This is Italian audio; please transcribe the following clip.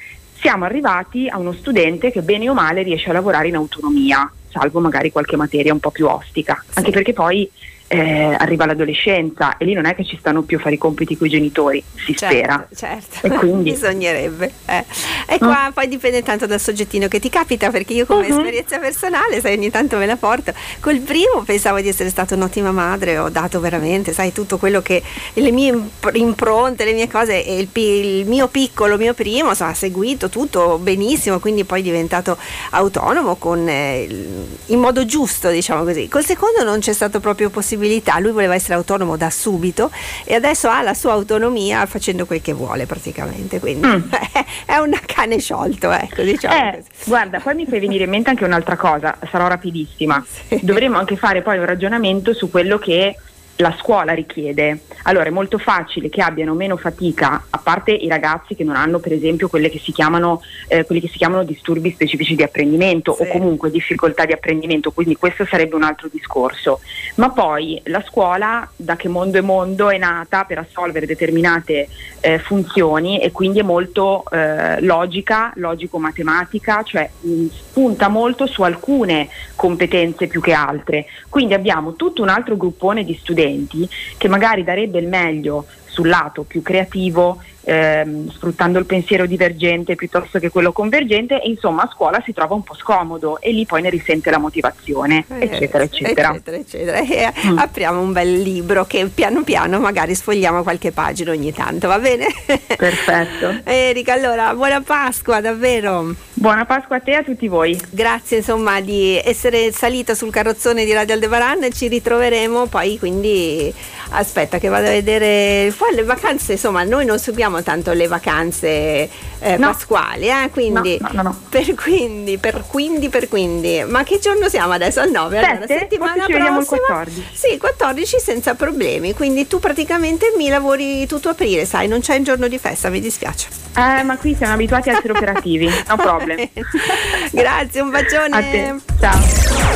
siamo arrivati a uno studente che bene o male riesce a lavorare in autonomia, salvo magari qualche materia un po' più ostica, anche perché poi eh, arriva l'adolescenza e lì non è che ci stanno più a fare i compiti con i genitori, si spera. Certo, E quindi- bisognerebbe. eh. E qua poi dipende tanto dal soggettino che ti capita, perché io come Mhm. esperienza personale, sai, ogni tanto me la porto. Col primo pensavo di essere stata un'ottima madre, ho dato veramente, sai, tutto quello che le mie imp- impronte, le mie cose e il, il mio piccolo, mio primo, insomma, ha seguito tutto benissimo, quindi poi è diventato autonomo con, eh, il- in modo giusto, diciamo così. Col secondo non c'è stata proprio possibilità, lui voleva essere autonomo da subito e adesso ha la sua autonomia facendo quel che vuole praticamente, quindi Mm. è un cane sciolto, ecco, diciamo Eh, guarda, poi mi fai venire in mente anche un'altra cosa, sarò rapidissima. Sì. Dovremmo anche fare poi un ragionamento su quello che la scuola richiede. Allora è molto facile che abbiano meno fatica, a parte i ragazzi che non hanno per esempio quelle che si chiamano, eh, quelli che si chiamano disturbi specifici di apprendimento sì. o comunque difficoltà di apprendimento, quindi questo sarebbe un altro discorso. Ma poi la scuola da che mondo è mondo è nata per assolvere determinate eh, funzioni e quindi è molto eh, logica, logico-matematica, cioè mh, punta molto su alcune competenze più che altre. Quindi abbiamo tutto un altro gruppone di studenti che magari darebbe il meglio sul lato più creativo, ehm, sfruttando il pensiero divergente piuttosto che quello convergente e insomma a scuola si trova un po' scomodo e lì poi ne risente la motivazione, eh, eccetera, eccetera. eccetera, eccetera. E mm. apriamo un bel libro che piano piano magari sfogliamo qualche pagina ogni tanto, va bene? Perfetto. Erika, allora buona Pasqua, davvero. Buona Pasqua a te e a tutti voi. Grazie insomma di essere salita sul carrozzone di Radio Aldebaran, ci ritroveremo poi quindi aspetta che vado a vedere poi le vacanze, insomma noi non seguiamo tanto le vacanze eh, no. pasquali, eh? quindi, no, no, per quindi, per quindi, per quindi. Ma che giorno siamo adesso? Al 9? Allora, settimana prossima. Il 14. Sì, 14 senza problemi, quindi tu praticamente mi lavori tutto aprile, sai, non c'è un giorno di festa, mi dispiace. Eh, ma qui siamo abituati a essere operativi, no problem. Grazie, un bacione. A te. Ciao.